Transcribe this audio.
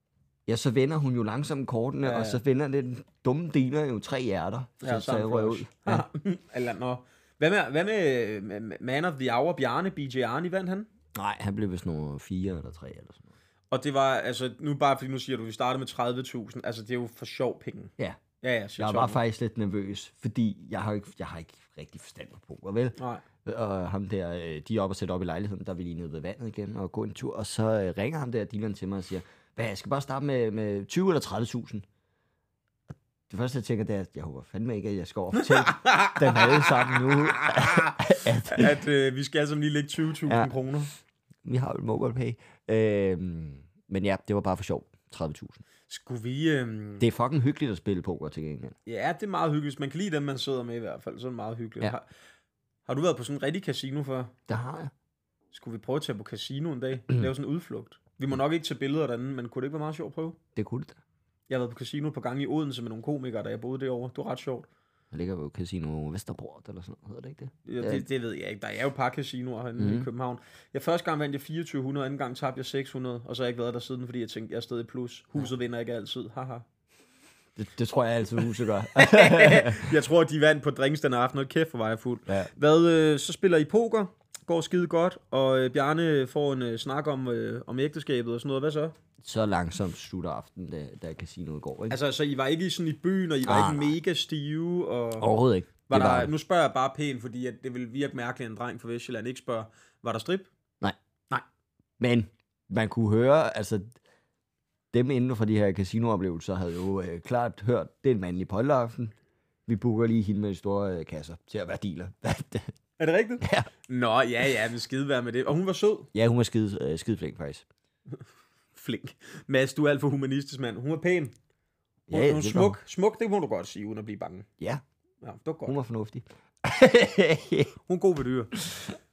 Ja, så vender hun jo langsomt kortene, Ja, ja. og ja. så vender den dumme dealer jo tre hjerter. Ja, så, så jeg en røg ud. flush. Eller, nå. Hvad med, hvad med øh, Man of the Hour, Bjarne, BJ Arni vandt han? Nej, han blev vist nogle fire eller tre eller sådan noget. Og det var, altså, nu bare fordi nu siger du, vi startede med 30.000, altså det er jo for sjov penge. Ja, Ja, ja, så jeg var faktisk lidt nervøs, fordi jeg har ikke, jeg har ikke rigtig forstand på poker, vel? Nej. Og ham der, øh, de er oppe og sætter op i lejligheden, der vil lige ned ved vandet igen og gå en tur. Og så øh, ringer ham der dealeren til mig og siger, hvad, jeg skal bare starte med, med 20 eller 30.000. Og Det første, jeg tænker, det er, at jeg håber fandme ikke, at jeg skal over og fortælle dem alle sammen nu, at At øh, vi skal altså lige lægge 20.000 ja. Ja. kroner. vi har jo et mobile pay. Øhm, men ja, det var bare for sjov. 30.000. Skulle vi... Øh, Det er fucking hyggeligt at spille poker til gengæld. ja, det er meget hyggeligt. Hvis Man kan lide dem, man sidder med i hvert fald. Så er det meget hyggeligt. Ja. Ja. Har, har du været på sådan en rigtig casino før? Der har jeg. Skulle vi prøve at tage på casino en dag? Lave sådan en udflugt? Vi må nok ikke tage billeder derinde, men kunne det ikke være meget sjovt at prøve? Det kunne det da. Jeg har været på casino på gange i Odense med nogle komikere, da jeg boede derovre. Det var ret sjovt. Der ligger jo Casino Vesterbort eller sådan noget, hedder det ikke det? Ja. Det, det ved jeg ikke. Der er jo et par casinoer herinde mm. i København. Jeg første gang vandt jeg 2400, anden gang tabte jeg 600, og så har jeg ikke været der siden, fordi jeg tænkte, jeg er stadig i plus. Huset ja. vinder ikke altid. Haha. Det, det tror jeg altid, huset gør. jeg tror, de vandt på drinks den aften, og kæft, hvor var jeg fuld. Ja. Hvad, øh, så spiller I poker, går skide godt, og øh, Bjarne får en øh, snak om, øh, om ægteskabet og sådan noget. Hvad så? så langsomt slutter aftenen, da, da casinoet går, ikke? Altså, så I var ikke i sådan i byen, og I var Ah, ikke mega stive, og... Overhovedet ikke. Var det der, var, nu spørger jeg bare pænt, fordi at det vil virke mærkeligt, at en dreng fra Vestjylland ikke spørger, var der strip? Men man kunne høre, altså dem inden for de her casinooplevelser havde jo øh, klart hørt, det er en mandlig polteraften. Vi booker lige hende med de store øh, kasser til at være dealer. Er det rigtigt? Ja. Nå, ja, ja, men skide være med det. Og hun var sød. ja, hun var skide, øh, skide flink, faktisk. Flink. Mads, du er alt for humanistisk, mand. Hun var pæn. Hun, Ja, ja, hun det var smuk. Smuk, det må du godt sige, uden at blive bange. Ja, Ja, det var godt. hun var fornuftig. Hun er god ved dyr.